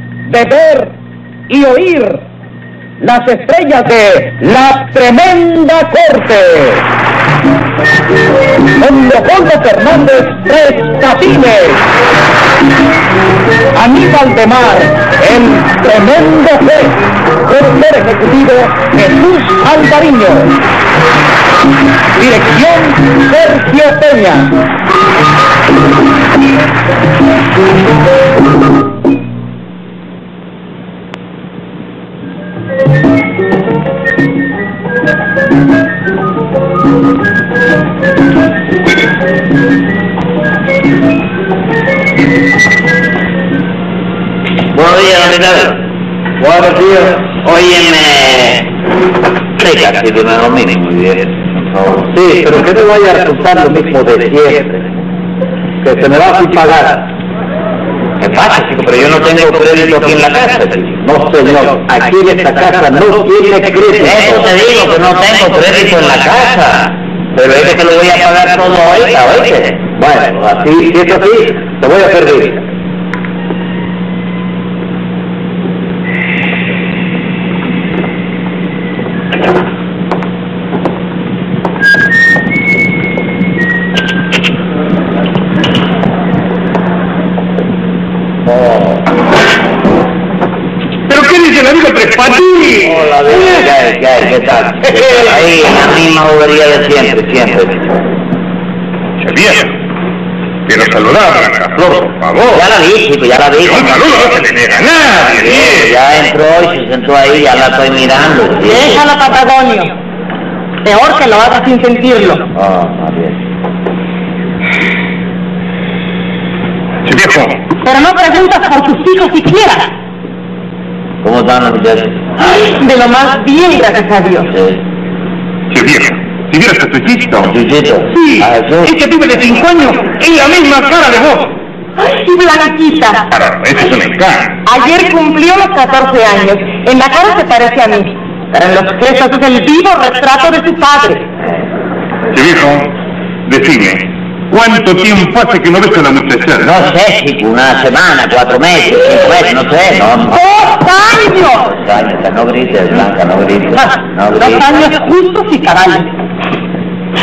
de ver y oír las estrellas de la tremenda corte. Don Leopoldo Fernández Tres Patines. Aníbal de Mar, el tremendo juez, productor ejecutivo Jesús Alvariño. Dirección Sergio Peña. Buenos días, don Ricardo. Buenos días. Óyeme. Seca, si tú me domines muy bien. Sí, pero que no vaya a resultar lo mismo de siempre. Que se me va sin pagar. ¿Qué pasa, chico? Pero yo no tengo crédito aquí en la casa, chico. No, señor. Aquí en esta casa no tiene Eso te crédito. digo, que no tengo crédito en la casa. Pero es que te lo voy a pagar todo ahorita, ¿oíste? Bueno, así, si es así, te voy a perder. ¿Pero qué dice el amigo Tres Patines? Hola, ¿qué, qué, qué tal? ¿Qué tal? Ahí, en la misma bobería de siempre, siempre. Viejo, quiero saludar a Flor, por favor. Ya la vi, chico, ya la vi. Yo el saludo no se le niega a nadie, Sí, viejo. Ya entró y se sentó ahí, ya la estoy mirando. chico. Déjala, Patagonio. Peor que lo haga sin sentirlo. Ah, está bien. Sí, viejo, Pero no preguntas por tus hijos siquiera. ¿Cómo están los muchachos? Ah, De lo más bien, gracias a Dios. Sí. sí, viejo. Si vieras a tu hijito, Chuchito. Sí, A Jesús. este tuve de 5 años en la misma cara de vos. Ay, Blanquita. Claro, ese es un encanto. Ayer cumplió los 14 años. En la cara se parece a mí. Pero en los gestos es el vivo retrato de su padre. Sí, viejo, decime, ¿cuánto tiempo hace que no ves Ah, a la muchacha? No sé, chico, una semana, cuatro meses, cinco meses, no sé, no. no. ¡Dos años! Blanca, no grites, Blanca, no grites. No Dos grites. años justos y caballos.